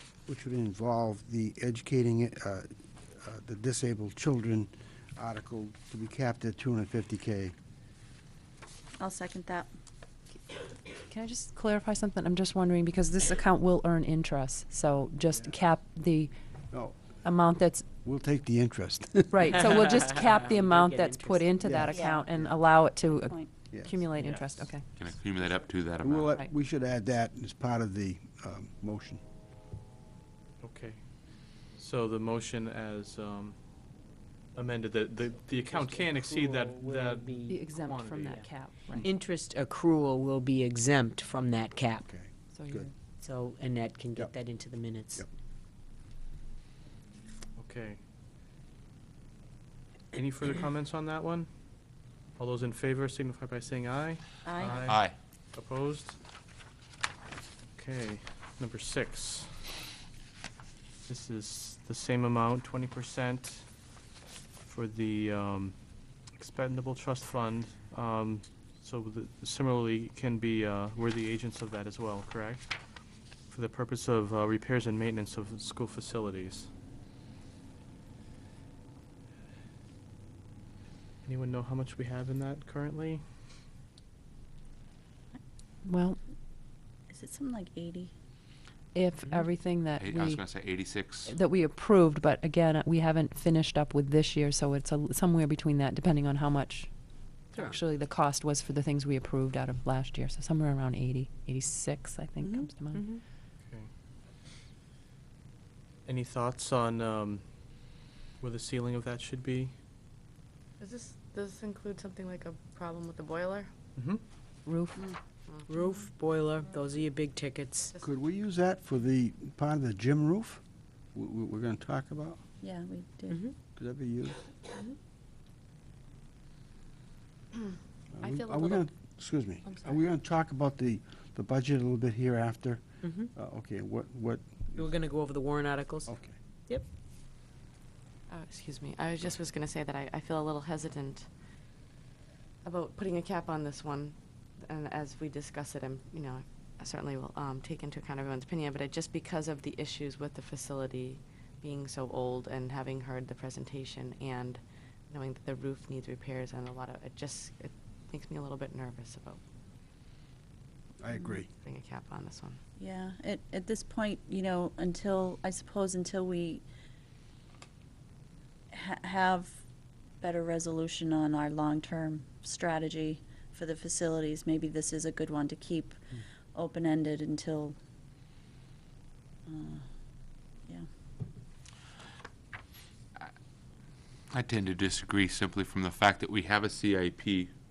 which would involve the educating uh, uh, the disabled children article, to be capped at 250K. I'll second that. Can I just clarify something? I'm just wondering, because this account will earn interest, so just cap the No, amount that's, we'll take the interest. right, so we'll just cap the amount get that's put into that Yeah. account and allow it to Point. Yes. accumulate interest, okay. Can accumulate up to that And we'll amount. let- We should add that as part of the um, motion. Okay. So the motion as um, amended, the, the, the account can exceed that, Accrual will that, Be be- exempt from quantity, that yeah. cap, right. Interest accrual will be exempt from that cap. Okay. So you- Good. So Annette can Yep. get that into the minutes. Yep. okay. Any further comments on that one? All those in favor signify by saying aye. Aye. Aye. Opposed? Okay, number six. This is the same amount, twenty percent for the um, expendable trust fund. Um, So the- similarly, can be, uh, we're the agents of that as well, correct? For the purpose of uh, repairs and maintenance of school facilities. Anyone know how much we have in that currently? Well, Is it something like 80? if everything that Eight- I was we, gonna say eighty-six. that we approved, but again, uh, we haven't finished up with this year, so it's a l- somewhere between that, depending on how much Sure. actually the cost was for the things we approved out of last year, so somewhere around 80, 86, I think, Mhm, comes to mind. Okay. Any thoughts on um, where the ceiling of that should be? Does this, does this include something like a problem with the boiler? Mm-hmm. Roof, Roof, boiler, those are your big tickets. Could we use that for the, part of the gym roof we- we- we're going to talk about? Yeah, we did. Mhm. Could that be used? I Hmm. Are we- feel a Are we little- going to, excuse me, I'm are we going to talk about the, the budget a little bit hereafter? Mhm. Uh, Okay, what, what, We're gonna go over the warrant articles. okay. Oh, excuse me. I was just was gonna say that I, I feel a little hesitant about putting a cap on this one. And as we discuss it, I'm, you know, I certainly will, um, take into account everyone's opinion, but I, just because of the issues with the facility being so old and having heard the presentation and knowing that the roof needs repairs and a lot of, it just, it makes me a little bit nervous about I agree. putting a cap on this one. Yeah, at, at this point, you know, until, I suppose until we ha- have better resolution on our long-term strategy for the facilities, maybe this is a good one to keep open-ended until, uh, yeah. I tend to disagree simply from the fact that we have a CIP